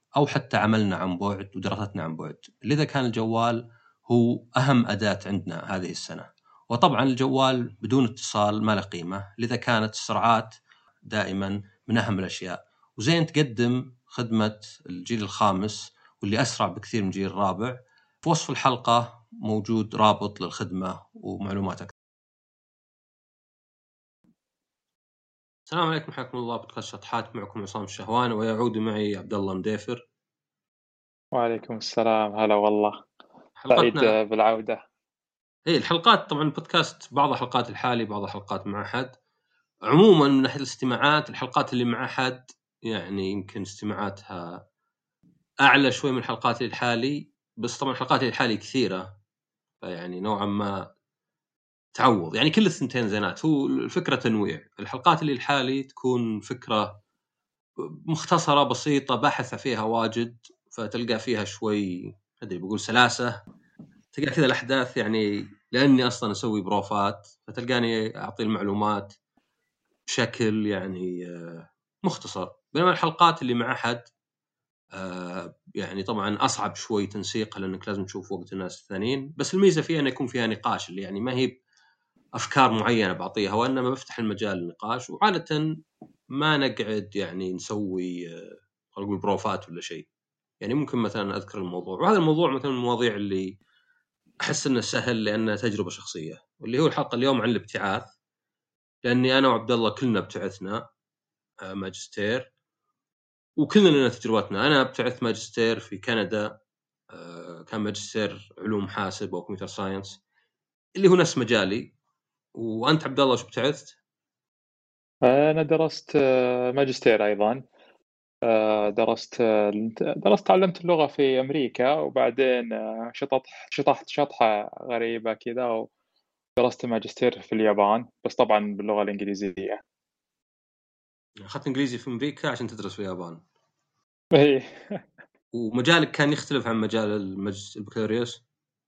أو حتى عملنا عن بعد ودراستنا عن بعد. لذا كان الجوال هو أهم أداة عندنا هذه السنة. وطبعا الجوال بدون اتصال ما له قيمة، لذا كانت السرعات دائما من أهم الأشياء. وزين تقدم خدمة الجيل الخامس واللي أسرع بكثير من الجيل الرابع. في وصف الحلقة موجود رابط للخدمة ومعلومات أكثر. السلام عليكم حياكم الله بودكاست شطحات معكم عصام الشهوان ويعود معي عبد الله مديفر. وعليكم السلام هلا والله سعيد بالعودة إي الحلقات طبعا البودكاست بعضها حلقات الحالي بعضها حلقات مع أحد. عموما من ناحية الاستماعات الحلقات اللي مع أحد يعني يمكن استماعاتها أعلى شوي من الحلقات اللي الحالي بس طبعا الحلقات اللي الحالي كثيرة فيعني نوعا ما تعوض. يعني كل الثنتين زينات. هو الفكرة تنويع. الحلقات اللي الحالي تكون فكرة مختصرة بسيطة باحثة فيها واجد فتلقى فيها شوي أدري بقول سلاسة. تلقى كذا الأحداث يعني لأني أصلا أسوي بروفات فتلقاني أعطي المعلومات بشكل يعني آه، مختصر. بينما الحلقات اللي مع أحد يعني طبعا أصعب شوي تنسيقها لأنك لازم تشوف وقت الناس الثانيين بس الميزة فيها إنه يكون فيها نقاش اللي يعني ما هي افكار معينة بعطيها وإنما بفتح المجال للنقاش وعادة ما نقعد يعني نسوي آه، خلينا نقول بروفات ولا شيء. يعني ممكن مثلا أذكر الموضوع وهذا الموضوع مثلا من المواضيع اللي أحس إنه سهل لأنه تجربة شخصية واللي هو الحلقة اليوم عن الابتعاث لأني أنا وعبد الله كلنا ابتعثنا آه، ماجستير. وكلنا لنا تجربتنا. أنا ابتعثت ماجستير في كندا آه، كان ماجستير علوم حاسب أو كمبيوتر ساينس اللي هو نفس مجالي. وأنت عبد الله وش ابتعثت؟ أنا درست آه، ماجستير أيضا. آه، درست درست تعلمت اللغة في أمريكا وبعدين شطحت شطحت شطحة غريبة كذا ودرست ماجستير في اليابان بس طبعا باللغة الإنجليزية. اخذت إنجليزي في أمريكا عشان تدرس في اليابان إيه. ومجالك كان يختلف عن مجال المجلس البكالوريوس؟